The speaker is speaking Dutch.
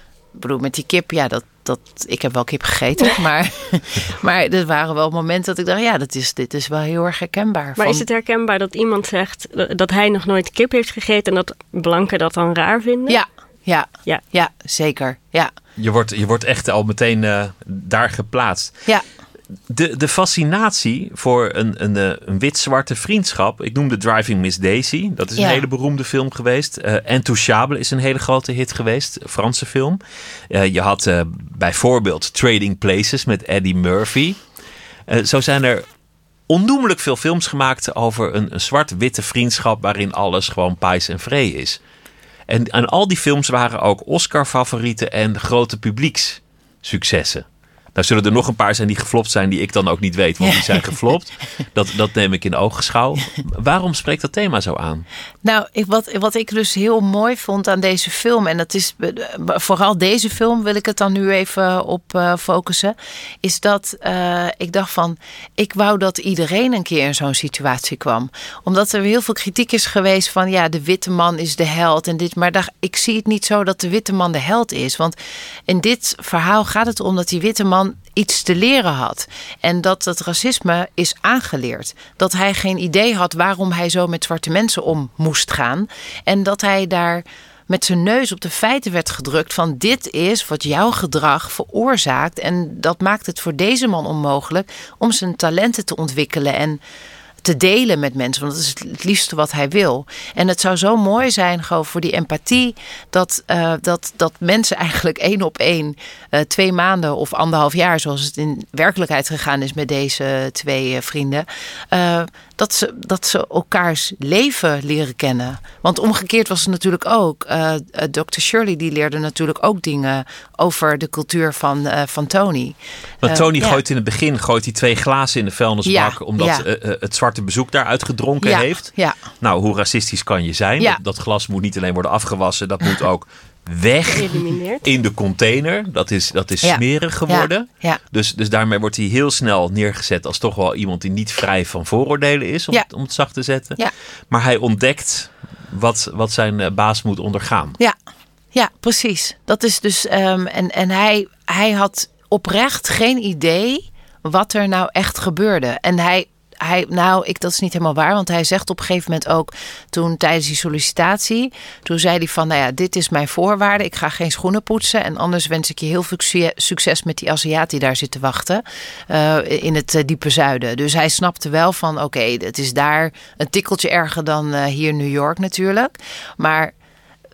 ik bedoel, met die kip, ja, dat, dat, ik heb wel kip gegeten. maar, maar er waren wel momenten dat ik dacht, ja, dat is, dit is wel heel erg herkenbaar. Maar Van- is het herkenbaar dat iemand zegt dat hij nog nooit kip heeft gegeten en dat blanken dat dan raar vinden? Ja, ja, Ja. ja, zeker. Ja, Je wordt, je wordt echt al meteen eh, daar geplaatst. ja. De, de fascinatie voor een, een, eh, een wit-zwarte vriendschap. Ik noemde Driving Miss Daisy. Dat is Ja. een hele beroemde film geweest. Uh, Intouchable is een hele grote hit geweest. een Franse film. Eh, je had bijvoorbeeld Trading Places met Eddie Murphy. Zo zijn er onnoemelijk veel films gemaakt over een, een zwart-witte vriendschap. waarin alles gewoon pais en vree is. En, en al die films waren ook Oscar-favorieten en grote publiekssuccessen. Nou zullen er nog een paar zijn die geflopt zijn die ik dan ook niet weet, want die zijn geflopt. Dat, dat neem ik in oogschouw. Waarom spreekt dat thema zo aan? Nou, ik, wat, wat ik dus heel mooi vond aan deze film, en dat is eh, vooral deze film wil ik het dan nu even op uh, focussen, is dat uh, ik dacht van, ik wou dat iedereen een keer in zo'n situatie kwam. Omdat er heel veel kritiek is geweest van, ja, de witte man is de held en dit, maar daar, ik zie het niet zo dat de witte man de held is. Want in dit verhaal gaat het om dat die witte man iets te leren had. En dat het racisme is aangeleerd. Dat hij geen idee had waarom hij zo met zwarte mensen om moest gaan. En dat hij daar met zijn neus op de feiten werd gedrukt van dit is wat jouw gedrag veroorzaakt. En dat maakt het voor deze man onmogelijk om zijn talenten te ontwikkelen en te delen met mensen. Want dat is het liefste wat hij wil. En het zou zo mooi zijn, gewoon voor die empathie, dat, uh, dat, dat mensen eigenlijk één op één, uh, twee maanden of anderhalf jaar, zoals het in werkelijkheid gegaan is met deze twee uh, vrienden, dat ze, dat ze elkaars leven leren kennen. Want omgekeerd was het natuurlijk ook. Uh, Dr. Shirley die leerde natuurlijk ook dingen over de cultuur van, uh, van Tony. Want Tony uh, gooit ja. in het begin gooit hij twee glazen in de vuilnisbak... Ja, omdat ja. het zwarte bezoek daaruit gedronken heeft. Nou, hoe racistisch kan je zijn? Dat, dat glas moet niet alleen worden afgewassen... dat moet ook weg in de container. Dat is, dat is ja. smerig geworden. Ja. Ja. Dus, dus daarmee wordt hij heel snel neergezet als toch wel iemand die niet vrij van vooroordelen is, om, het, om het zacht te zetten. Maar hij ontdekt wat, wat zijn baas moet ondergaan. Ja, ja precies. Dat is dus. Um, en en hij, hij had oprecht geen idee wat er nou echt gebeurde. En hij hij, nou, ik, dat is niet helemaal waar. Want hij zegt op een gegeven moment ook toen tijdens die sollicitatie. Toen zei hij van, nou ja, dit is mijn voorwaarde. Ik ga geen schoenen poetsen. En anders wens ik je heel veel succes met die Aziat die daar zit te wachten. Uh, in het uh, diepe zuiden. Dus hij snapte wel van, oké, het is daar een tikkeltje erger dan uh, hier in New York natuurlijk. Maar